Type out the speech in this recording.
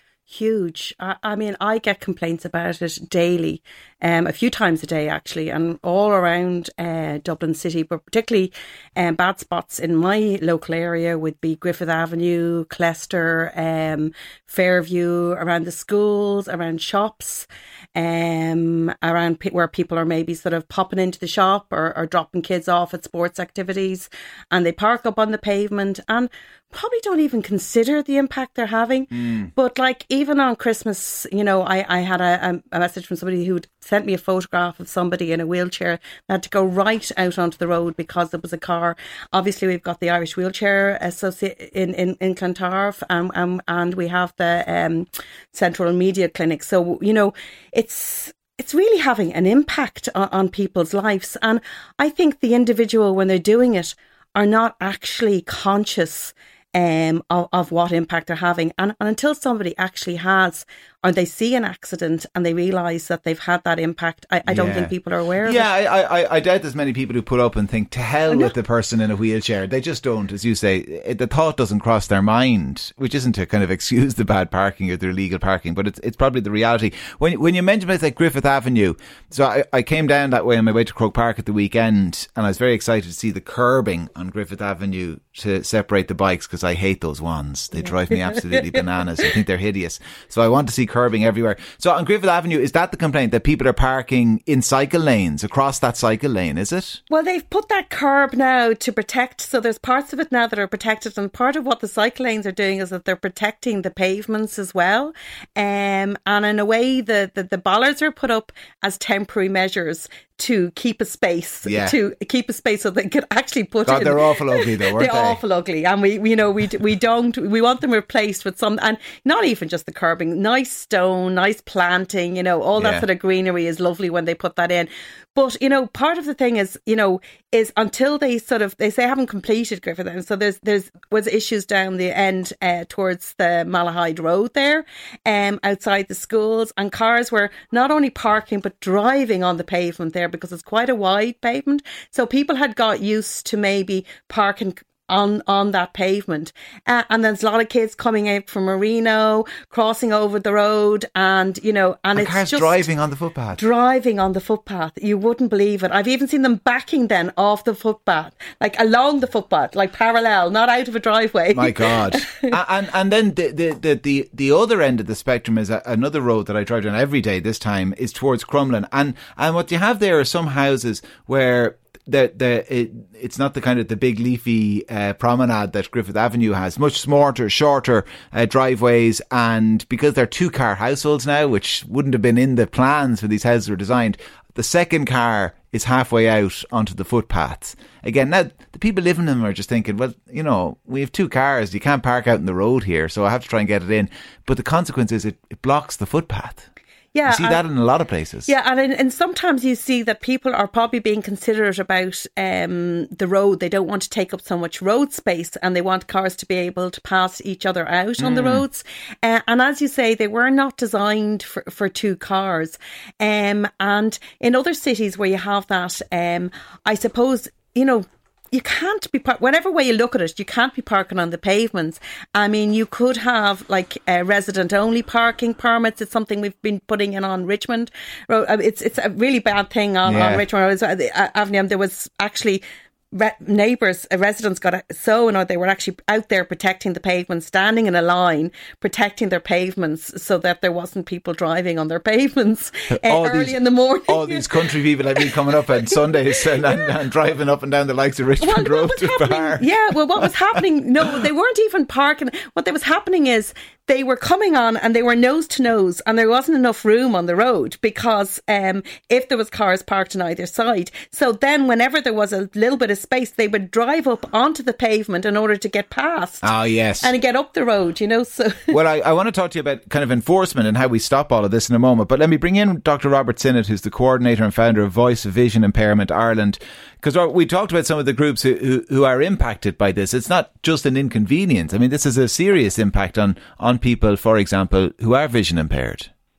Huge. I, I, mean, I get complaints about it daily, um, a few times a day actually, and all around uh, Dublin City, but particularly um, bad spots in my local area would be Griffith Avenue, Clester, um, Fairview, around the schools, around shops, um, around pe- where people are maybe sort of popping into the shop or, or dropping kids off at sports activities, and they park up on the pavement and probably don't even consider the impact they're having. Mm. But like even on Christmas, you know, I, I had a, a message from somebody who sent me a photograph of somebody in a wheelchair that had to go right out onto the road because there was a car. Obviously, we've got the Irish Wheelchair Association in, in, in Clontarf um, um, and we have the um, Central Remedial Clinic. So, you know, it's it's really having an impact on, on people's lives. And I think the individual, when they're doing it, are not actually conscious um, of, of what impact they're having. And, and until somebody actually has or they see an accident and they realise that they've had that impact, I, I don't think people are aware of yeah, it. Yeah, I, I, I, doubt there's many people who put up and think, to hell with the person in a wheelchair. They just don't, as you say, it, the thought doesn't cross their mind, which isn't to kind of excuse the bad parking or the illegal parking, but it's, it's probably the reality. When, when you mentioned places like Griffith Avenue, so I, I came down that way on my way to Croke Park at the weekend and I was very excited to see the curbing on Griffith Avenue to separate the bikes because I hate those ones. They drive me absolutely bananas. I think they're hideous. So I want to see curbing everywhere. So on Griffith Avenue, is that the complaint that people are parking in cycle lanes across that cycle lane? Is it? Well, they've put that curb now to protect. So there's parts of it now that are protected, and part of what the cycle lanes are doing is that they're protecting the pavements as well. Um, and in a way, the, the the bollards are put up as temporary measures to keep a space, yeah. to keep a space so they could actually put God, in. They're awful ugly though, they're they? awful ugly, and we, you know, we we don't we want them replaced with some, and not even just the curbing, nice stone, nice planting, you know, all that yeah. sort of greenery is lovely when they put that in. But you know, part of the thing is, you know, is until they sort of they say haven't completed Griffith, and so there's there's was issues down the end uh, towards the Malahide Road there, um, outside the schools, and cars were not only parking but driving on the pavement there because it's quite a wide pavement. So people had got used to maybe parking on on that pavement. Uh, and there's a lot of kids coming out from Marino, crossing over the road, and you know, and, and it's cars just driving on the footpath. Driving on the footpath, you wouldn't believe it. I've even seen them backing then off the footpath, like along the footpath, like parallel, not out of a driveway. My God! and and then the, the the the the other end of the spectrum is another road that I drive down every day. This time is towards Crumlin, and and what you have there are some houses where the the it, it's not the kind of the big leafy uh, promenade that Griffith Avenue has. Much smarter, shorter uh, driveways, and because they're two car households now, which wouldn't have been in the plans when these houses were designed, the second car is halfway out onto the footpaths. Again, now the people living in them are just thinking, well, you know, we have two cars, you can't park out in the road here, so I have to try and get it in. But the consequence is it, it blocks the footpath. Yeah, you see that in a lot of places. Yeah, and and sometimes you see that people are probably being considerate about um, the road. They don't want to take up so much road space, and they want cars to be able to pass each other out mm. on the mm. roads. Uh, and as you say, they were not designed for, for two cars. Um, and in other cities where you have that, um, I suppose you know you can't be par- whatever way you look at it, you can't be parking on the pavements. I mean, you could have like uh, resident only parking permits. It's something we've been putting in on Richmond. Uh, it's it's a really bad thing on, yeah. on Richmond uh, Avenue. There was actually re- neighbours, uh, residents got so annoyed they were actually out there protecting the pavement, standing in a line, protecting their pavements so that there wasn't people driving on their pavements uh, early these, in the morning. All these country people have been coming up on Sundays and, and, and, driving up and down the likes of Richmond well, Road to Bar. Yeah, well, what was happening? No, they weren't even parking. What was happening is they were coming on and they were nose to nose, and there wasn't enough room on the road because um, if there was cars parked on either side, so then whenever there was a little bit of space, they would drive up onto the pavement in order to get past. Oh yes, and get up the road. You know, so well, I, I want to talk to you about kind of enforcement and how we stop all of this in a moment. But let me bring in Dr. Robert Sinnott, who's the coordinator and founder of Voice Vision Impairment Ireland because we talked about some of the groups who, who, who, are impacted by this. It's not just an inconvenience. I mean, this is a serious impact on, on people, for example, who are vision impaired.